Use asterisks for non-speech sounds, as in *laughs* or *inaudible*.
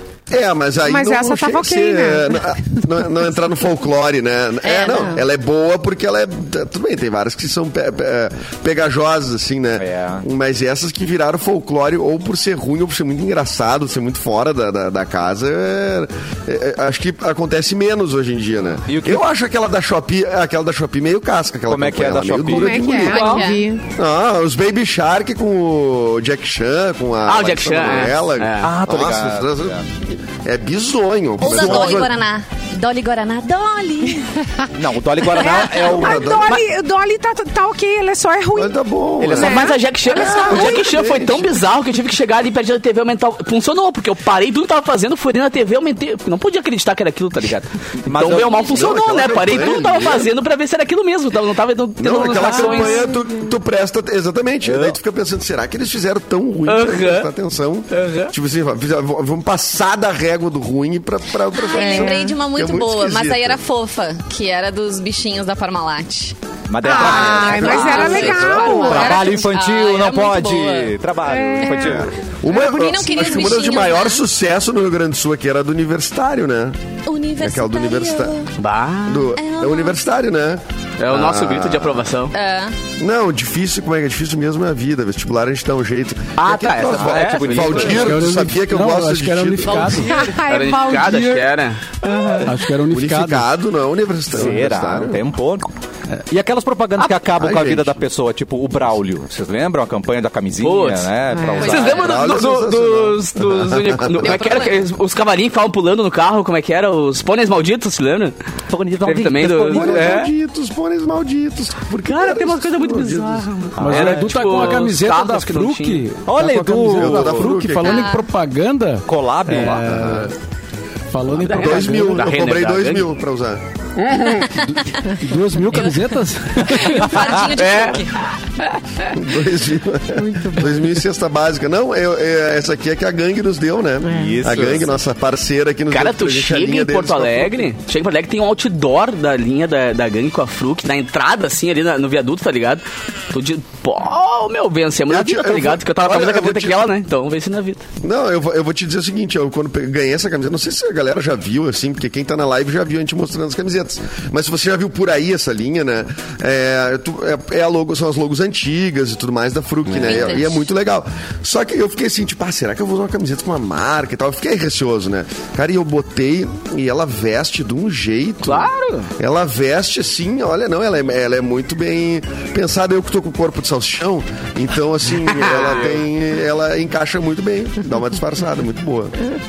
É, mas aí Mas não, essa não tava chega a ok, ser, né? é, Não, não- não entrar no folclore, né? É, É, não, não. Ela é boa porque ela é. tá- Tudo bem, tem várias que são pe- pe- pegajosas, assim, né? É. Mas essas que viraram folclore, ou por ser ruim, ou por ser muito engraçado, ser muito fora da, da, da casa, é- é- é- acho que acontece menos hoje em dia, né? E o que- Eu acho aquela da Shopee, aquela da Shopee meio casca. Aquela Como é que é campanha, da ela meio Shopee? dura Como é de que é? engolir. Como Não é que é? vi. Ah, os Baby Shark com o Jack Chan, com a. Ah, o Larissa Jack Chan, é. Manoela. É. Ah, tô Nossa, ligado, essas- tô ligado. É bizonho. Ou da Mas- Dolly Guaraná. Dolly Guaraná, Dolly! Não, o Dolly Guaraná é o. A Dolly, o Dolly tá, tá ok, ela só é ruim. Mas tá bom. Ele é né? só Não, Mas a Jack Chan, o Jack Chan foi tão bizarro que eu tive que chegar ali perto da TV aumentar. Funcionou, porque eu parei tudo que tava fazendo, fui ali na TV, aumentei. Não podia acreditar que era aquilo, tá ligado? Mas então, eu- bem ou mal funcionou, Não, né? aquela Parei campanha tudo que tava ali- fazendo pra ver se era aquilo mesmo. tava- Não tava tendo Não, aquela noções. campanha tu, tu presta. Exatamente. Daí tu fica pensando, será que eles fizeram tão ruim pra Aham. prestar atenção? Aham. Tipo assim, fizeram- vamos passar da régua do ruim pra. pra, pra Ai, lembrei de uma muito, É muito boa, mas aí esquisito. era fofa, que era dos bichinhos da Parmalat. Mas Ah, é Ai, mas era gente, legal. Parmalat. Trabalho Ah, infantil, não era muito pode. boa. Trabalho infantil. Uma, bonito. Não queria acho os que uma das de bichinhos, maior né? sucesso no Rio Grande do Sul aqui era a do universitário, né? Universitário. Aquela do universitário. Bah. Do, é o universitário, né? É o nosso grito de aprovação. É. Não, difícil, como é que é difícil mesmo é a vida. Vestibular a gente dá um jeito. Ah, E aquele tá, essa- troço, ah, Valdir, essa bonita. Acho que era Valdir, tu sabia que eu unificado. Não, gosto acho que era de título. unificado. *laughs* Ai, Era unificado, acho que Valdir. era. Acho que era unificado. Unificado, não é universitário. Será? universitário. Tem um ponto. E aquelas propagandas que acabam Ai, com a vida gente. da pessoa, tipo o Braulio. Vocês lembram a campanha da camisinha, Putz. né? pra usar? Vocês lembram Olha, do- do- do- sensacional. dos. dos *laughs* uni- no- como é que era? problema. aqueles- Os cavalinhos que estavam pulando no carro, como é que era? Os pôneis malditos, se lembra? Teve também do. Pôneis é. malditos, pôneis malditos. Por que Cara, eram tem uma esses coisa muito malditos? bizarra, mano. Mas Era, o Edu tá tipo, com a camiseta carros da que não Fruc. tinha. Olha, tá com a Edu. camiseta da Ah. Fruc, falando em propaganda. Collab? Falando em propaganda. Dois mil, Da eu Renner, comprei da dois Gang. mil pra usar. *laughs* *laughs* Duas mil camisetas? E um fardinho de É. truque. Dois mil. Dois mil e cesta básica. Não, eu- eu- essa aqui é que a gangue nos deu, né? Isso. A gangue, nossa parceira aqui nos Cara, deu. tu pra gente, a chega linha em deles Porto com a fruta. Alegre, chega em Porto Alegre, tem um outdoor da linha da, da gangue com a Fruc, na entrada, assim, ali na- no viaduto, tá ligado? Tu de. Pô, meu, vencemos na Eu te- vida, tá eu ligado? vou- Que eu tava com a olha, camisa eu vou camiseta te- que ela, né? Então venci na vida. Não, eu vou, eu vou te dizer o seguinte, eu quando pe- ganhei essa camiseta, não sei se a galera já viu, assim, porque quem tá na live já viu a gente mostrando as camisetas. Mas se você já viu por aí essa linha, né? É, tu- é- é a logo, são as logos antigas e tudo mais da Fruc, né? E é- E, é muito legal. Só que eu fiquei assim, tipo, ah, será que eu vou usar uma camiseta com uma marca e tal? Eu fiquei receoso, né? Cara, e eu botei e ela veste de um jeito. Claro! Ela veste assim, olha, não, ela é, ela é muito bem pensada. Eu que tô com o corpo de salsichão, então *laughs* assim, ela tem. Ela encaixa muito bem. Dá uma disfarçada, muito boa.